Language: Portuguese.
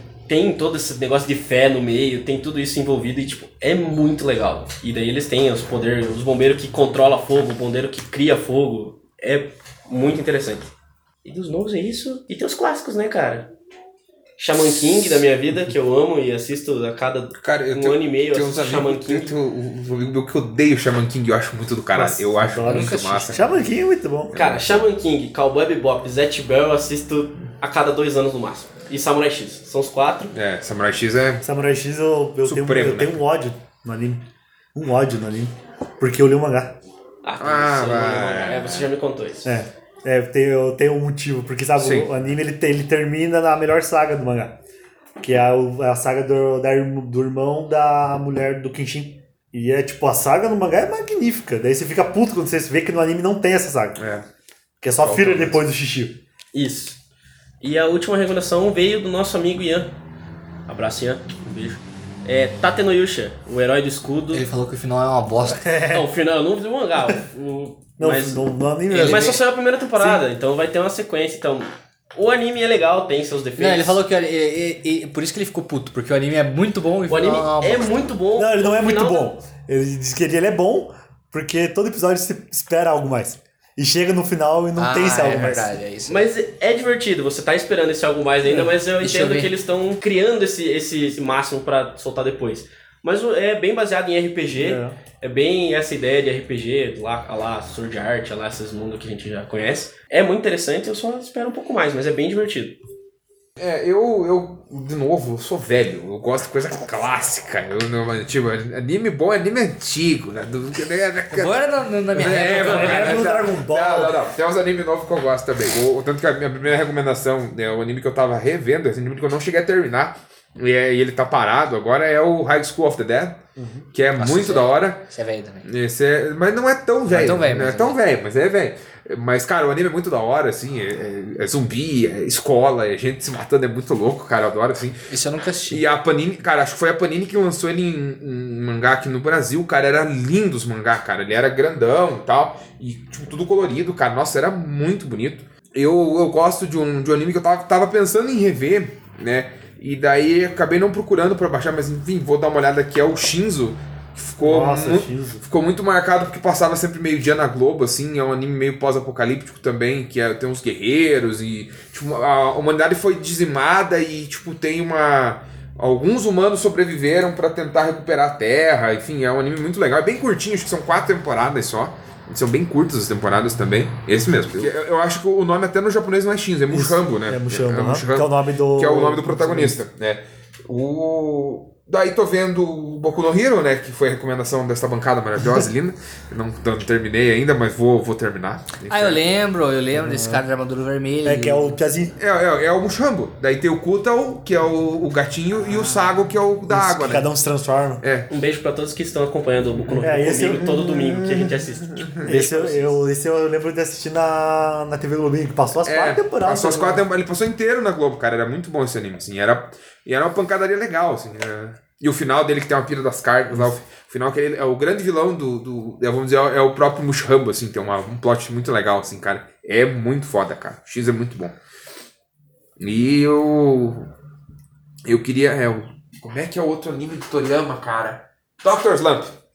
Tem todo esse negócio de fé no meio, tem tudo isso envolvido e, tipo, é muito legal. E daí eles têm os poderes, os bombeiros que controla fogo, o bombeiro que cria fogo. É muito interessante. E dos novos é isso. E tem os clássicos, né, cara? Shaman King da minha vida, que eu amo e assisto a cada Cara, eu um tenho, ano e meio, eu tenho uns assisto Shaman amigos, King. tem, tem uns amigos meu que odeio Shaman King, eu acho muito do caralho. Nossa, eu acho adoro. muito Nunca massa. Shaman King é muito bom. Cara, Shaman King, Cowboy Bebop, Zet Bell eu assisto a cada dois anos no máximo. E Samurai X. São os quatro. É, Samurai X é. Samurai X eu, eu, Supremo, tenho, eu né? tenho um ódio no anime, um ódio no anime, porque eu li o mangá. Ah, tem Ah, isso, vai. é, você já me contou isso. É, é eu, tenho, eu tenho um motivo, porque sabe, Sim. o anime ele, te- ele termina na melhor saga do mangá. Que é a, a saga do, da irm- do irmão da mulher do Kenshin. E é tipo, a saga no mangá é magnífica. Daí você fica puto quando você vê que no anime não tem essa saga. é. Que é só Qual filler que é? depois do xixi. Isso. E a última recomendação veio do nosso amigo Ian. Abraço, Ian. Um beijo. É Tate no Yusha, o herói do escudo. Ele falou que o final é uma bosta. Não, o final não vi o mangá. o- o- Não, mas, não, no anime é assim. ele- mas só saiu a primeira temporada, então vai ter uma sequência. Então, o anime é legal, tem seus defeitos. Não, ele falou que. ele- ele- ele- por isso que ele ficou puto, porque o anime é muito bom e O anime é muito bom. Não, ele não é O muito final bom. Ele diz que ele ele é bom, porque todo episódio você espera algo mais. E chega no final e não ah, tem esse algo é mais. verdade, é isso. Mas é divertido, você tá esperando esse algo mais É, ainda, mas eu Deixa eu entendo ver. que eles estão criando esse, esse, esse máximo pra soltar depois. Mas o- é bem baseado em RPG, É. é, bem essa ideia de RPG, lá, a lá Sword Art, a lá esses mundos que a gente já conhece. É muito interessante, eu só espero um pouco mais, mas é bem divertido. É, eu, eu, de novo, eu sou velho, eu gosto de coisa clássica. Eu, não- tipo, anime bom é anime antigo. Né? Do- Agora na, na- na minha É, época, mano, né? era no Dragon Ball. Não, não, não. Tem uns animes novos que eu gosto também. O, o tanto que a minha primeira recomendação, né, o anime que eu tava revendo, esse anime que eu não cheguei a terminar, e, é- e ele tá parado agora, é o High School of the Dead, Uhum. que é Nossa, muito é. da hora. Você é velho também. Esse é- mas não é tão velho. tão velho, não é mas- tão velho, mas é velho. Mas, cara, o anime é muito da hora, assim. É, é- é zumbi, é escola, é gente se matando, é muito louco, cara. Eu adoro, assim. Isso eu nunca assisti. E a Panini, cara, acho que foi a Panini que lançou ele em, em mangá aqui no Brasil, cara. Era lindo os mangá, cara. Ele era grandão e tal. E, tipo, tudo colorido, cara. Nossa, era muito bonito. Eu, eu gosto de um, de um anime que eu tava, tava pensando em rever, né? E daí acabei não procurando pra baixar, mas enfim, vou dar uma olhada aqui. É o Shinzo. que Ficou Nossa, mu- Shinzo. Ficou muito marcado porque passava sempre meio-dia na Globo, assim. É um anime meio pós-apocalíptico também, que é- tem uns guerreiros e. Tipo, a humanidade foi dizimada e, tipo, tem uma. Alguns humanos sobreviveram pra tentar recuperar a Terra. Enfim, é um anime muito legal. É bem curtinho, acho que são quatro temporadas só. São bem curtas as temporadas também. Esse mesmo. Eu, eu acho que o nome até no japonês não é Shinzo, é Mushambo, né? É Mushambo, aham, Mushambo que é o nome do... que é o nome do protagonista, né? O... Daí tô vendo o Boku no Hero, né? Que foi a recomendação desta bancada maravilhosa, linda. Não, não terminei ainda, mas vou, vou terminar. Ah, eu lembro, eu lembro desse cara de armadura vermelha. É, que é o Piazinho. É, é, é o Mushambo. Daí tem o Kutal, que é o, o gatinho, e o Sago, que é o da água, né? Cada um se transforma. É. Um beijo pra todos que estão acompanhando o Boku no É, Hero esse comigo eu- todo domingo que a gente assiste. Esse eu, eu- esse eu lembro de assistir na, na TV Globinho, que passou as É, quatro temporadas. passou as né? quatro temporadas. Ele passou inteiro na Globo, cara. Era muito bom esse anime, assim. Era, e era uma pancadaria legal, assim. era- E o final dele, que tem uma pira das cartas lá. O fi- o final que ele é o grande vilão do... do é, vamos dizer, é o- é o próprio Mushambo, assim. Tem uma, um plot muito legal, assim, cara. É muito foda, cara. O X é muito bom. E eu... Eu queria... É, o- como é que é o outro anime do Toriyama, cara? Doctor Slump.